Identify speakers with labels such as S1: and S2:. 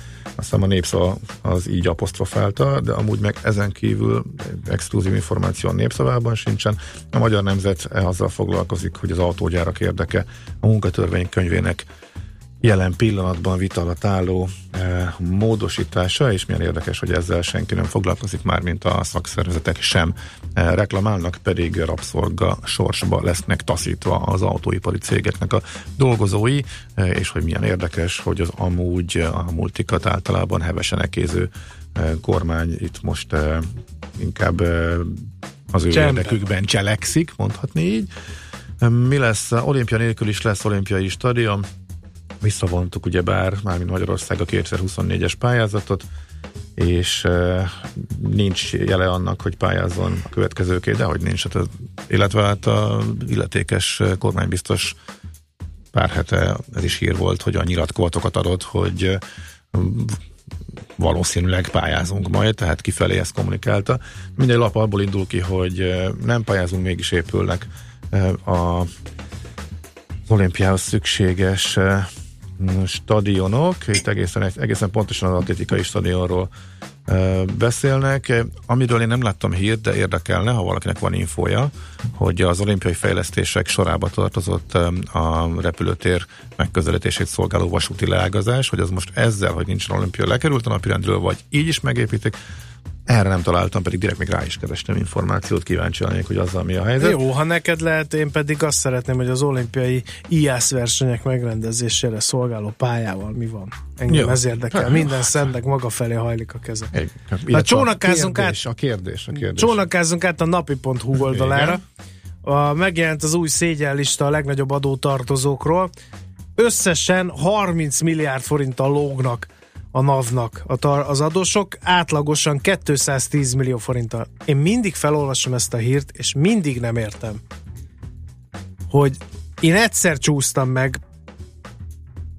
S1: aztán a népszava az így apostrofálta, de amúgy meg ezen kívül exkluzív információ a népszavában sincsen. A Magyar Nemzet azzal foglalkozik, hogy az autógyárak érdeke a munkatörvénykönyvének jelen pillanatban vita alatt álló e, módosítása, és milyen érdekes, hogy ezzel senki nem foglalkozik már, mint a szakszervezetek sem e, reklamálnak, pedig rabszolga sorsba lesznek taszítva az autóipari cégeknek a dolgozói, e, és hogy milyen érdekes, hogy az amúgy a multikat általában hevesen ekéző e, kormány itt most e, inkább e, az ő Csemben. érdekükben cselekszik, mondhatni így. E, mi lesz? Olimpia nélkül is lesz olimpiai stadion, visszavontuk ugyebár, mármint Magyarország a 2024-es pályázatot, és nincs jele annak, hogy pályázzon a következőké, de hogy nincs. Hát, illetve hát a illetékes kormánybiztos pár hete ez is hír volt, hogy a nyilatkozatokat adott, hogy valószínűleg pályázunk majd, tehát kifelé ezt kommunikálta. Minden lap abból indul ki, hogy nem pályázunk, mégis épülnek a az olimpiához szükséges stadionok, itt egészen, egészen pontosan az atlétikai stadionról beszélnek, amiről én nem láttam hírt, de érdekelne, ha valakinek van infója, hogy az olimpiai fejlesztések sorába tartozott a repülőtér megközelítését szolgáló vasúti leágazás, hogy az most ezzel, hogy nincsen olimpia, lekerült a napirendről, vagy így is megépítik, erre nem találtam, pedig direkt még rá is kerestem információt, kíváncsi lennék, hogy azzal mi a helyzet.
S2: Jó, ha neked lehet, én pedig azt szeretném, hogy az olimpiai IASZ versenyek megrendezésére szolgáló pályával mi van. Engem Jó. ez érdekel. Hát, Minden szendek maga felé hajlik a keze. Egy, hát, csónakázzunk a kérdés,
S1: át, a kérdés, a kérdés.
S2: Csónakázzunk át a napi.hu oldalára. A, megjelent az új szégyenlista a legnagyobb adótartozókról. Összesen 30 milliárd forinttal lógnak a NAV-nak a tar- az adósok átlagosan 210 millió forinttal. Én mindig felolvasom ezt a hírt, és mindig nem értem, hogy én egyszer csúsztam meg